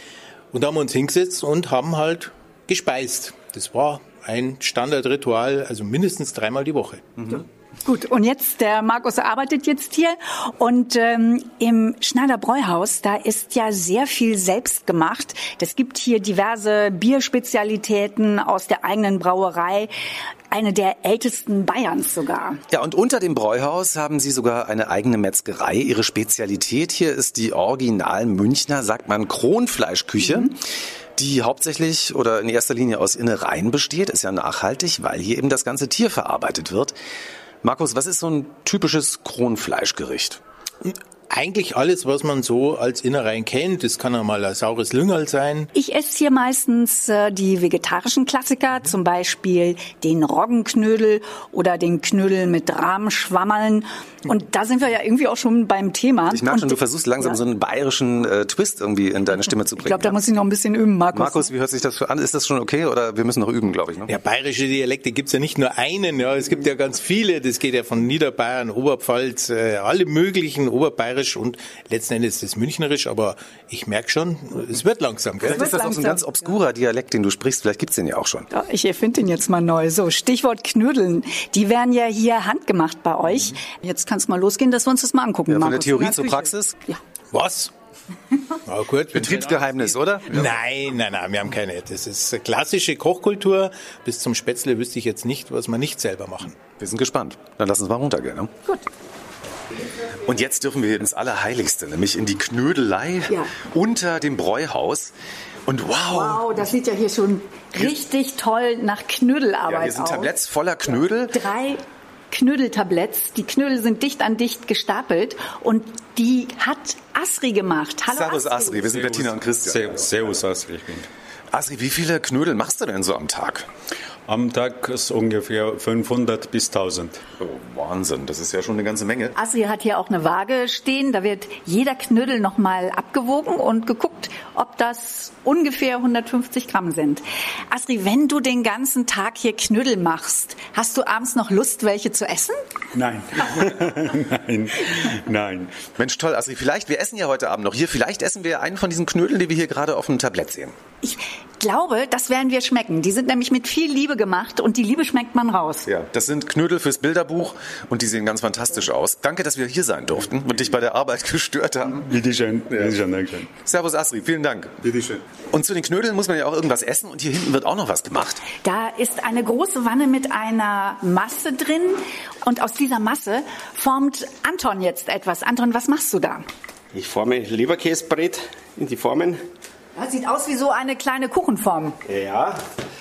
Und da haben wir uns hingesetzt und haben halt gespeist. Das war ein Standardritual, also mindestens dreimal die Woche. Gut, und jetzt, der Markus arbeitet jetzt hier und ähm, im Schneider Bräuhaus, da ist ja sehr viel selbst gemacht. Es gibt hier diverse Bierspezialitäten aus der eigenen Brauerei, eine der ältesten Bayerns sogar. Ja, und unter dem Bräuhaus haben sie sogar eine eigene Metzgerei. Ihre Spezialität hier ist die original Münchner, sagt man, Kronfleischküche. Mhm. Die hauptsächlich oder in erster Linie aus Innereien besteht, ist ja nachhaltig, weil hier eben das ganze Tier verarbeitet wird. Markus, was ist so ein typisches Kronfleischgericht? Eigentlich alles, was man so als Innereien kennt. Das kann einmal ein saures Lüngerl sein. Ich esse hier meistens äh, die vegetarischen Mhm. Klassiker, zum Beispiel den Roggenknödel oder den Knödel mit Rahmschwammeln. Und da sind wir ja irgendwie auch schon beim Thema. Ich merke Und schon, du versuchst langsam ja. so einen bayerischen äh, Twist irgendwie in deine Stimme zu bringen. Ich glaube, da muss ich noch ein bisschen üben, Markus. Markus, wie hört sich das für an? Ist das schon okay oder wir müssen noch üben, glaube ich. Ne? Ja, bayerische Dialekte gibt's ja nicht nur einen, ja, es gibt ja ganz viele. Das geht ja von Niederbayern, Oberpfalz, äh, alle möglichen, Oberbayerisch und letzten Endes das Münchnerisch. Aber ich merke schon, es wird langsam. Gell? Vielleicht ist das auch so ein langsam. ganz obskurer Dialekt, den du sprichst. Vielleicht gibt's den ja auch schon. Ja, ich erfinde ihn jetzt mal neu. So, Stichwort Knödeln. Die werden ja hier handgemacht bei euch. Jetzt kann es mal losgehen, dass wir uns das mal angucken, Mhm. Ja, von der Markus. Theorie In zur Küche. Praxis. Ja. Was? Na gut, wenn- Betriebsgeheimnis, oder? Nein, nein, nein, wir haben keine. Das ist äh, klassische Kochkultur. Bis zum Spätzle wüsste ich jetzt nicht, was man nicht selber machen. Wir sind gespannt. Dann lass uns mal runtergehen. Ne? Gut. Und jetzt dürfen wir ins Allerheiligste, nämlich in die Knödelei Ja. unter dem Bräuhaus. Und wow, Wow, das sieht ja hier schon richtig toll nach Knödelarbeit ja, hier sind aus. Tabletts voller Knödel. Drei Knödeltabletts. Die Knödel sind dicht an dicht gestapelt und die hat Asri gemacht. Hallo Servus Asri, wir sind Bettina und Christian. Servus, Servus Astrid. Ich bin. Asri, wie viele Knödel machst du denn so am Tag? Am Tag ist ungefähr 500 bis 1000. Oh, Wahnsinn, das ist ja schon eine ganze Menge. Asri hat hier auch eine Waage stehen. Da wird jeder Knödel nochmal abgewogen und geguckt, ob das ungefähr 150 Gramm sind. Asri, wenn du den ganzen Tag hier Knödel machst, hast du abends noch Lust, welche zu essen? Nein, nein, nein. Mensch, toll, Asri, vielleicht, wir essen ja heute Abend noch hier, vielleicht essen wir einen von diesen Knödeln, die wir hier gerade auf dem Tablett sehen. Ich glaube, das werden wir schmecken. Die sind nämlich mit viel Liebe gemacht und die Liebe schmeckt man raus. Ja, das sind Knödel fürs Bilderbuch und die sehen ganz fantastisch aus. Danke, dass wir hier sein durften und dich bei der Arbeit gestört haben. Bitte schön, bitte schön, danke schön. Servus Asri, vielen Dank. Bitte schön. Und zu den Knödeln muss man ja auch irgendwas essen und hier hinten wird auch noch was gemacht. Da ist eine große Wanne mit einer Masse drin und aus dieser Masse formt Anton jetzt etwas. Anton, was machst du da? Ich forme Leberkäsebrett in die Formen. Das sieht aus wie so eine kleine Kuchenform. Ja,